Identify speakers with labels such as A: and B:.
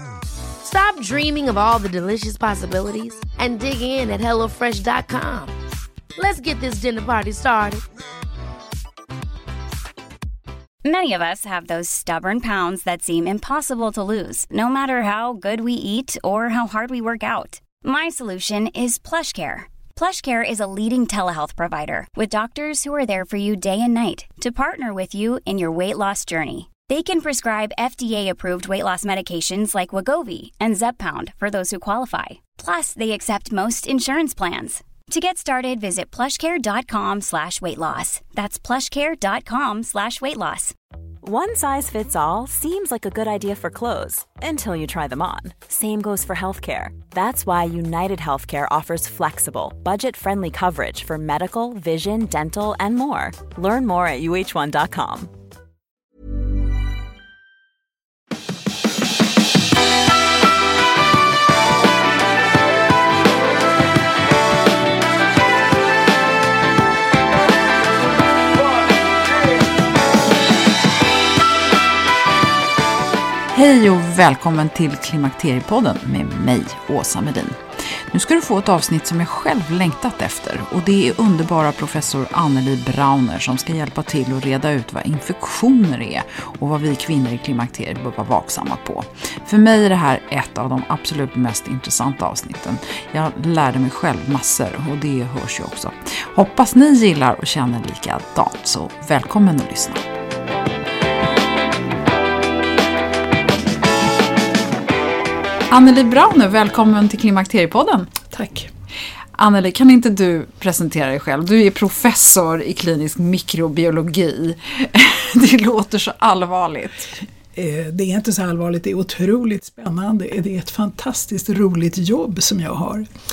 A: Stop dreaming of all the delicious possibilities and dig in at HelloFresh.com. Let's get this dinner party started.
B: Many of us have those stubborn pounds that seem impossible to lose, no matter how good we eat or how hard we work out. My solution is PlushCare. PlushCare is a leading telehealth provider with doctors who are there for you day and night to partner with you in your weight loss journey. They can prescribe FDA-approved weight loss medications like Wagovi and Zepbound for those who qualify. Plus, they accept most insurance plans. To get started, visit plushcare.com slash weight loss. That's plushcare.com slash weight loss.
C: One size fits all seems like a good idea for clothes until you try them on. Same goes for healthcare. That's why United Healthcare offers flexible, budget-friendly coverage for medical, vision, dental, and more. Learn more at uh1.com.
D: Hej och välkommen till Klimakteriepodden med mig, Åsa Medin. Nu ska du få ett avsnitt som jag själv längtat efter och det är underbara professor Anneli Brauner som ska hjälpa till att reda ut vad infektioner är och vad vi kvinnor i klimakteriet bör vara vaksamma på. För mig är det här ett av de absolut mest intressanta avsnitten. Jag lärde mig själv massor och det hörs ju också. Hoppas ni gillar och känner likadant så välkommen att lyssna. Anneli Brauner, välkommen till Klimakteriepodden.
E: Tack.
D: Anneli, kan inte du presentera dig själv? Du är professor i klinisk mikrobiologi. Det låter så allvarligt.
E: Eh, det är inte så allvarligt, det är otroligt spännande. Det är ett fantastiskt roligt jobb som jag har.